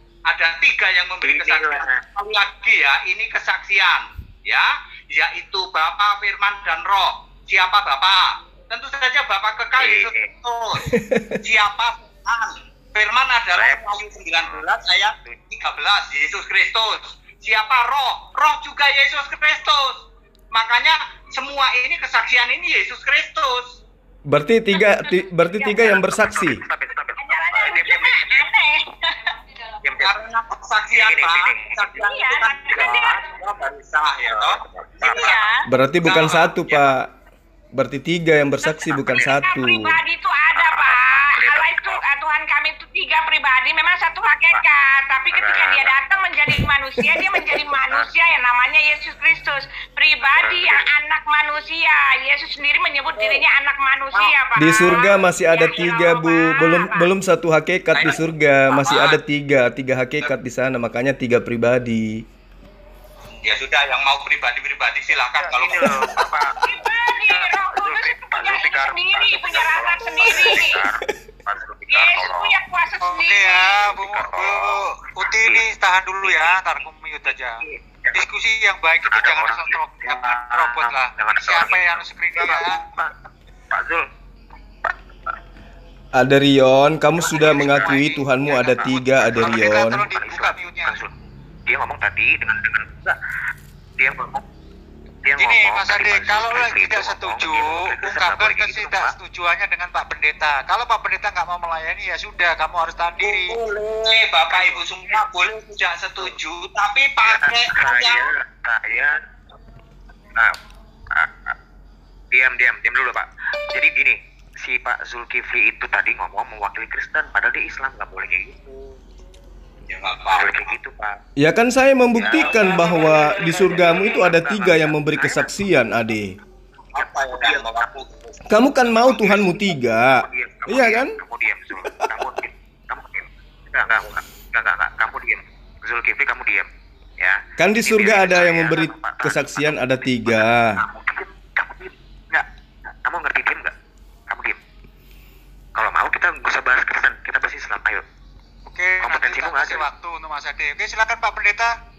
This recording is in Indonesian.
ada tiga yang memberi kesaksian. Sekali lagi ya, ini kesaksian. Ya, yaitu Bapa, Firman, dan Roh. Siapa Bapa? Tentu saja Bapa kekal Ini. Yesus Kristus. Siapa Firman? Firman adalah Wahyu 19 ayat 13 Yesus Kristus. Siapa roh? Roh juga Yesus Kristus. Makanya semua ini kesaksian ini Yesus Kristus. Berarti tiga, ti- berarti tiga yang bersaksi. Stop it, stop it. Jalannya Eh, diam, lucu diam, Pak, diam, aneh. Pak, gini. kesaksian Iya, kan kan baru sah ya toh. Iya. Berarti bukan satu, Pak. Berarti tiga yang bersaksi bukan satu. pribadi itu ada Pak. Allah itu ah, Tuhan kami itu tiga pribadi memang satu hakikat. Tapi ketika dia datang menjadi manusia, dia menjadi manusia yang namanya Yesus Kristus. Pribadi yang anak manusia. Yesus sendiri menyebut dirinya anak manusia Pak. Di surga masih ada Ya tiga, Bu. Belum belum satu hakikat di surga, masih ada tiga, tiga hakikat di sana. Makanya tiga pribadi. Ya sudah, yang mau pribadi-pribadi silahkan kalau Ini loh, Bapak. Pribadi, Roh Kudus punya sendiri, punya rasa sendiri. Yesus punya kuasa Oke sendiri. ya, Bu, Bu Uti ini tahan dulu ya, ntar aku mute aja. Diskusi yang baik itu jangan asal terobot lah. Siapa yang screen ya? Pak, Pak Zul, Aderion, kamu sudah mengakui Tuhanmu ada tiga, dibuka mute-nya. Pak Zul. Dia ngomong tadi dengan dengan. Dia ngomong dia Gini ngomong Mas Ade, kalau itu tidak ngomong, setuju, ungkapkan kayak gitu, ketidaksetujuannya dengan Pak Pendeta. Kalau Pak Pendeta nggak mau melayani ya sudah, kamu harus tahan diri. boleh Bapak Ibu semua boleh tidak setuju, tapi pakai saya yang saya. Nah, ah, ah, diam diam diam dulu pak. Jadi gini si Pak Zulkifli itu tadi ngomong mewakili Kristen padahal dia Islam nggak boleh kayak gitu ya gitu Ya kan saya membuktikan bahwa di surgamu itu ada tiga yang memberi kesaksian, Ade. Kamu kan mau Tuhanmu tiga. Kamu diam, kamu Iya diam, kan? kamu diam Zulkifli kamu diam. Ya. Kan di surga ada yang memberi kesaksian ada tiga. kamu diam kamu diam enggak kamu ngerti diam enggak kamu diam kalau mau kita nggak usah bahas Kristen kita bahas Islam ayo Oke, nanti Kompetensimu kita nggak kasih ada. waktu untuk Mas Ade. Oke, silakan Pak Pendeta.